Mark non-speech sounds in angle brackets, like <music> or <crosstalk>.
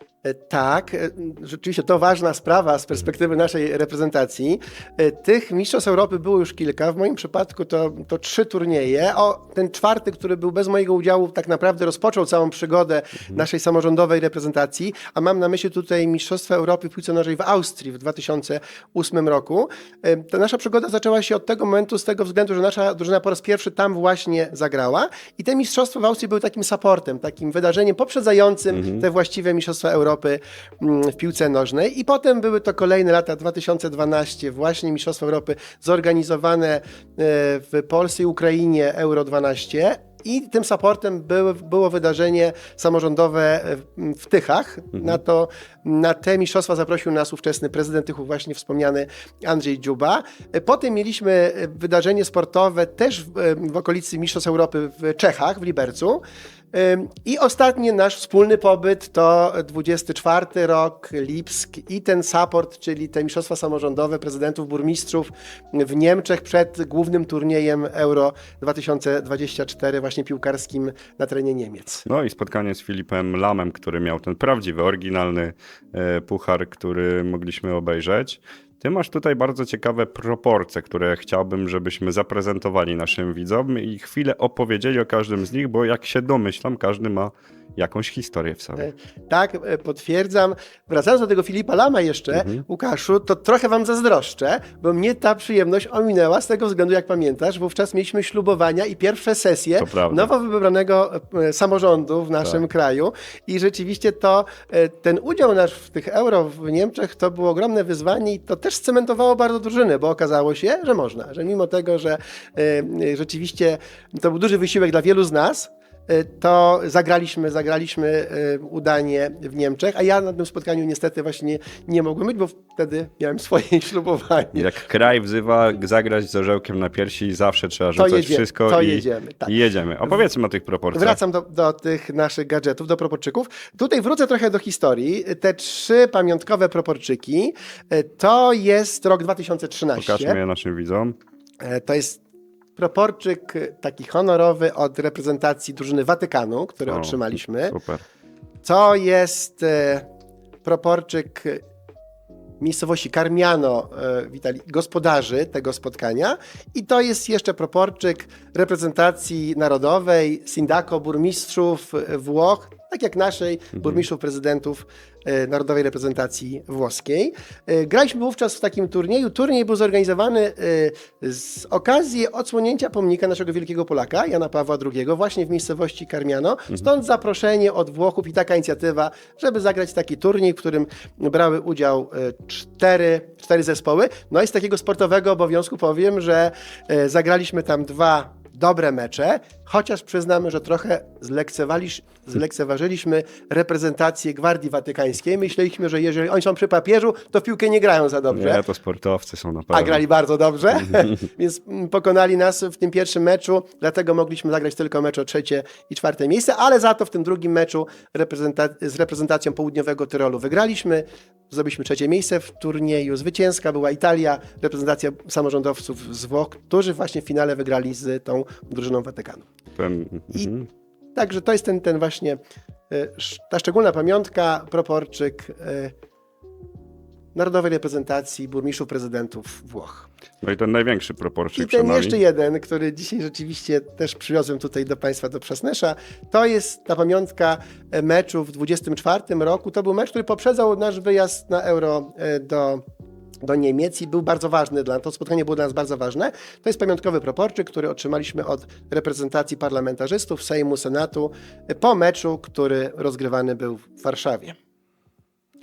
E, Tak, e, rzeczywiście to ważna sprawa z perspektywy naszej reprezentacji. E, Tych Mistrzostw Europy było już kilka. W moim przypadku to, to trzy turnieje. O, ten czwarty, który był bez mojego udziału, tak naprawdę rozpoczął całą przygodę naszej samorządowej reprezentacji, a mam na myśli tutaj Mistrzostwa Europy w piłce nożnej w Austrii w 2008 roku. Ta nasza przygoda zaczęła się od tego momentu, z tego względu, że nasza drużyna po raz pierwszy tam właśnie zagrała i te Mistrzostwa w Austrii były takim supportem, takim wydarzeniem poprzedzającym te właściwe Mistrzostwa Europy mm, w piłce nożnej. I potem były to kolejne lata, 2012, właśnie Mistrzostwa Europy zorganizowane e, w Polsce i Ukrainie Euro 12. I tym supportem było wydarzenie samorządowe e, w- Tychach. Na, to, na te mistrzostwa zaprosił nas ówczesny prezydent Tychów, właśnie wspomniany Andrzej Dziuba. E, Potem mieliśmy wydarzenie sportowe też w, w okolicy Mistrzostw Europy w Czechach, w Libercu. I ostatni nasz wspólny pobyt to 24 rok, Lipsk i ten support, czyli te mistrzostwa samorządowe prezydentów, burmistrzów w Niemczech przed głównym turniejem Euro 2024, właśnie piłkarskim na terenie Niemiec. No i spotkanie z Filipem Lamem, który miał ten prawdziwy, oryginalny e, puchar, który mogliśmy obejrzeć. Ty masz tutaj bardzo ciekawe proporcje, które chciałbym, żebyśmy zaprezentowali naszym widzom i chwilę opowiedzieli o każdym z nich, bo jak się domyślam, każdy ma jakąś historię w sobie. Tak, e, potwierdzam. Wracając do tego Filipa Lama jeszcze, Łukaszu, to trochę wam zazdroszczę, bo mnie ta przyjemność ominęła z tego względu, jak pamiętasz, wówczas mieliśmy ślubowania i pierwsze sesje nowo wybranego e, samorządu w naszym Tak. kraju i rzeczywiście to, e, ten udział nasz w tych euro w Niemczech to było ogromne wyzwanie i to też scementowało bardzo drużynę, bo okazało się, że można, że mimo tego, że e, rzeczywiście to był duży wysiłek dla wielu z nas, to zagraliśmy, zagraliśmy e, udanie w Niemczech, a ja na tym spotkaniu niestety właśnie nie mogłem być, bo wtedy miałem swoje <laughs> ślubowanie. Jak kraj wzywa zagrać z orzełkiem na piersi, zawsze trzeba rzucać jedzie- wszystko to i, jedziemy, tak. jedziemy. Opowiedzmy o tych proporcjach. Wracam do, do tych naszych gadżetów, do proporczyków. Tutaj wrócę trochę do historii. Te trzy pamiątkowe proporczyki e, to jest rok 2013. Pokażmy je naszym widzom. E, To jest proporczyk taki honorowy od reprezentacji drużyny Watykanu, który O, otrzymaliśmy. Super. To jest e, proporczyk miejscowości Karmiano, e, witali gospodarzy tego spotkania. I to jest jeszcze proporczyk reprezentacji narodowej, Sindaco, burmistrzów e, Włoch, tak jak naszej, burmistrzów, prezydentów e, Narodowej Reprezentacji Włoskiej. E, Graliśmy wówczas w takim turnieju. Turniej był zorganizowany e, z okazji odsłonięcia pomnika naszego wielkiego Polaka, Jana Pawła II, właśnie w miejscowości Karmiano. Stąd zaproszenie od Włochów i taka inicjatywa, żeby zagrać taki turniej, w którym brały udział cztery, cztery zespoły. No i z takiego sportowego obowiązku powiem, że zagraliśmy tam dwa dobre mecze, chociaż przyznamy, że trochę zlekceważyliśmy reprezentację Gwardii Watykańskiej. Myśleliśmy, że jeżeli oni są przy papieżu, to w piłkę nie grają za dobrze. Nie, to sportowcy są na pewno. A grali bardzo dobrze, <laughs> więc mm, pokonali nas w tym pierwszym meczu, dlatego mogliśmy zagrać tylko mecz o trzecie i czwarte miejsce, ale za to w tym drugim meczu reprezenta- z reprezentacją południowego Tyrolu wygraliśmy. Zdobyliśmy trzecie miejsce w turnieju. Zwycięska była Italia, reprezentacja samorządowców z Włoch, którzy właśnie w finale wygrali z tą drużyną Watykanu. Ten, I mhm. Także to jest ten, ten właśnie, e, ta szczególna pamiątka, proporczyk e, Narodowej Reprezentacji Burmistrzów Prezydentów Włoch. No i ten największy proporczyk I ten jeszcze jeden, który dzisiaj rzeczywiście też przywiozłem tutaj do Państwa, do Przasnesza, to jest ta pamiątka e, meczu w 24 roku. To był mecz, który poprzedzał nasz wyjazd na Euro do do Niemiec i był bardzo ważny dla nas. To spotkanie było dla nas bardzo ważne. To jest pamiątkowy proporczyk, który otrzymaliśmy od reprezentacji parlamentarzystów Sejmu, Senatu e, po meczu, który rozgrywany był w Warszawie.